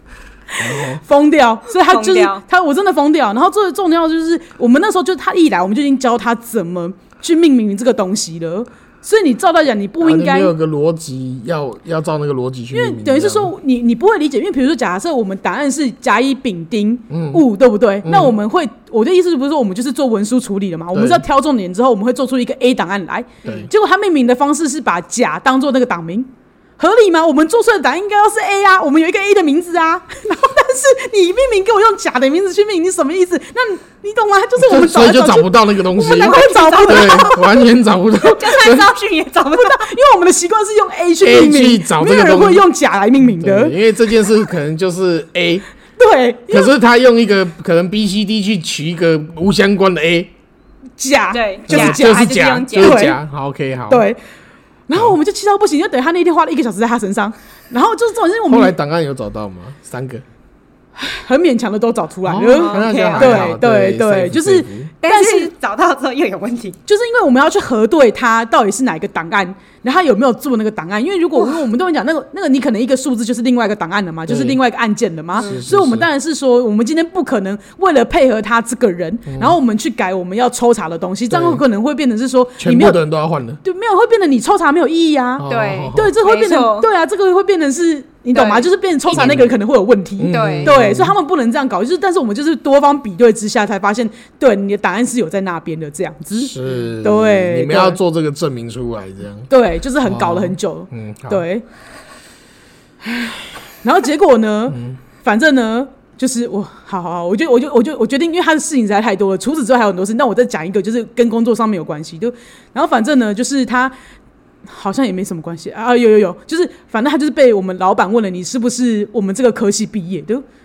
疯掉，所以他就疯是掉他，我真的疯掉。然后最重要的就是，我们那时候就他一来，我们就已经教他怎么去命名这个东西了。所以你照道理讲，你不应啊该你没有个逻辑，要要照那个逻辑去因为命名等于是这样，说你你不会理解，因为比如说假设我们答案是甲乙丙丁嗯戊，对不对？嗯那我们会我的意思是不是说我们就是做文书处理的嘛？我们是要挑重点之后，我们会做出一个 A 档案来。对，结果他命名的方式是把甲当做那个档名，合理吗？我们做出来的档案应该要是 A 啊，我们有一个 A 的名字啊。 然后但是你命名给我用甲的名字去命名，你什么意思？那你你懂吗？就是我们找所来以就找找去，不到那个东我西，们难怪找不到，对，完全 找不到。就算搜寻也找不到。因为我们的习惯是用 A 去 A 命去名，找没这个有人东会西用甲来命名的对，。因为这件事可能就是 A，对，因可为是他用一个可能 B、C、D 去取一个无相关的 A，甲对，就是甲嗯就还是是假，用就假是对假。好，OK，好。，对，然后我们就气到不行，就等于他那一天花了一个小时在他身上，然后就是这种事情，我后来们档案有找到吗？三个。很勉强的都找出来哦了。那就还啊对好对对 safe，就是 safe 但但是是找到之后又有问题。就是因为我们要去核对他到底是哪一个档案，然后他有没有做那个档案。因为如果因为我们都会讲那个那个，你可能一个数字就是另外一个档案了嘛，就是对另外一个案件了嘛。是是所以我们是当然是说，我们今天不可能为了配合他这个人，然后我们去改我们要抽查的东西，这样对可能会变成是说你全没部有的人都要换了。对没有会变得你抽查没有意义啊。哦对好好对，这会变没错成对啊，这个会变成是你懂吗？对就是变成抽查那个人可能会有问题。嗯对对，所以他们不能这样搞，就是但是我们就是多方比对之下才发现，对你的答案是有在那边的这样子，是，对你们对要做这个证明出来，这样，对，就是很搞了很久，嗯，好，对。然后结果呢？嗯反正呢，就是我，好好好，我就我就我就我决定，因为他的事情实在太多了，除此之外还有很多事。那我再讲一个，就是跟工作上面有关系，就然后反正呢，就是他好像也没什么关系啊啊，有有有，就是反正他就是被我们老板问了，你是不是我们这个科系毕业的？